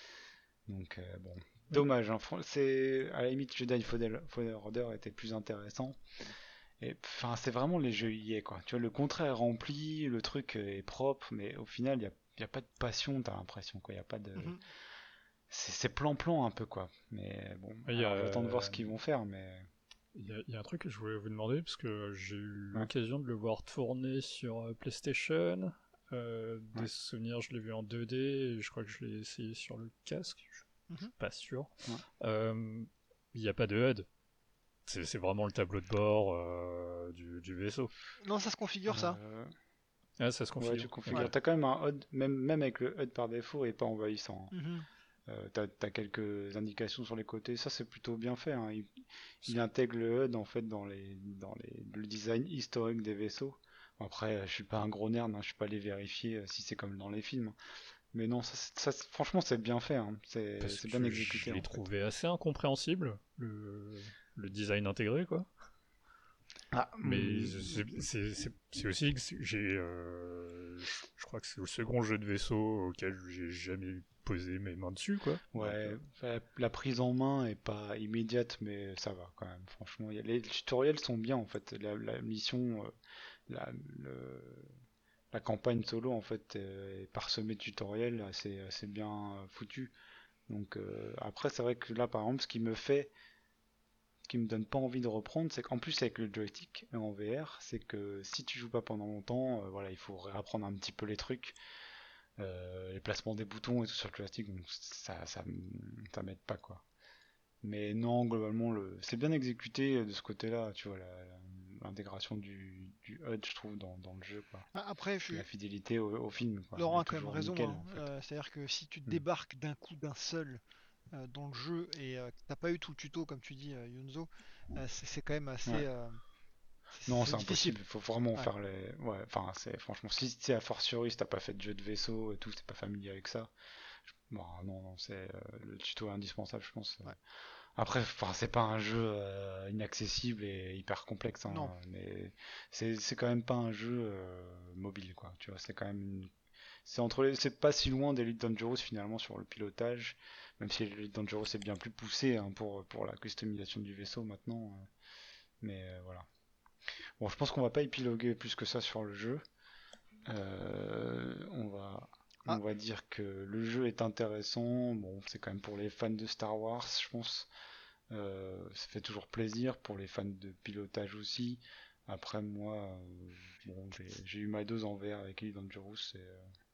donc bon, dommage. hein, c'est à la limite, Jedi Fallen Fallen Order était plus intéressant. Enfin, c'est vraiment les jeux EA quoi. Tu vois, le contrat est rempli, le truc est propre, mais au final, il y a, y a pas de passion, t'as l'impression quoi. Il y a pas de. Mhm. C'est c'est plan-plan un peu quoi. Mais bon, Il a, j'attends de voir ce euh, qu'ils vont faire, mais. Il y, a- il y a un truc que je voulais vous demander, parce que j'ai eu Ouais. l'occasion de le voir tourner sur euh, PlayStation. Euh, Ouais. Des souvenirs, je l'ai vu en 2D, et je crois que je l'ai essayé sur le casque, je suis Mhm. pas sûr. Ouais. Euh, Il n'y a pas de HUD. C'est c'est vraiment le tableau de bord euh, du, du vaisseau. Non, ça se configure, ça. Euh, Ah, ça se ouais, configure. tu configures. Ouais. T'as quand même un HUD, même, même avec le HUD par défaut, il est pas envahissant. hein. Euh, t'as, t'as quelques indications sur les côtés, ça c'est plutôt bien fait. hein. Il, il intègre le HUD en fait dans, les, dans les, le design historique des vaisseaux. Après, je suis pas un gros nerd, hein, je suis pas allé vérifier euh, si c'est comme dans les films. Mais non, ça, ça, franchement c'est bien fait, hein. c'est, bien exécuté. Je l'ai fait. trouvé assez incompréhensible, le, le design intégré, quoi. Ah, Mais mm, c'est- aussi que j'ai. euh, je crois que c'est le second jeu de vaisseau auquel j'ai jamais posé mes mains dessus, quoi. Ouais, la, la prise en main est pas immédiate, mais ça va quand même. Franchement, a- les tutoriels sont bien en fait. La, la mission, euh, la, le- la campagne solo en fait euh, est parsemée de tutoriels, assez, assez bien euh, foutu. Donc euh, après, c'est vrai que là, par exemple, ce qui me fait, qui me donne pas envie de reprendre, c'est qu'en plus avec le joystick en VR, c'est que si tu joues pas pendant longtemps, euh, voilà, il faut réapprendre un petit peu les trucs euh, les placements des boutons et tout sur le joystick, donc ça, ça, m'aide pas quoi. Mais non, globalement, le, c'est bien exécuté de ce côté-là, tu vois, l'intégration du, du HUD, je trouve, dans, dans le jeu, quoi. Ah, Après, je la fidélité au, au film, quoi. Laurent a quand même raison. hein. en fait. Euh, C'est-à-dire que si tu te Mm. débarques d'un coup d'un seul euh, dans le jeu et euh, que t'as pas eu tout le tuto, comme tu dis, euh, Yunzo, euh, c'est quand même assez. Ouais. euh, Non, c'est impossible. Il faut vraiment Ouais. faire les. Ouais, enfin, c'est franchement, si c'est a fortiori, si t'as pas fait de jeu de vaisseau et tout, si t'es pas familier avec ça. je- Bon, non, non, c'est euh, le tuto est indispensable, je pense. Ouais. Après, enfin, c'est pas un jeu euh, inaccessible et hyper complexe, hein, Non. mais c'est c'est quand même pas un jeu euh, mobile, quoi. Tu vois, c'est quand même une- c'est entre les... c'est pas si loin d'Elite Dangerous finalement sur le pilotage, même si Elite Dangerous est bien plus poussé hein, pour pour la customisation du vaisseau maintenant. euh, Mais euh, voilà. Bon, je pense qu'on va pas épiloguer plus que ça sur le jeu. Euh, on va, Ah. on va dire que le jeu est intéressant. Bon, c'est quand même pour les fans de Star Wars, je pense. Euh, ça fait toujours plaisir pour les fans de pilotage aussi. Après, moi, euh, bon, j'ai eu ma dose en VR avec Elite Dangerous. Et,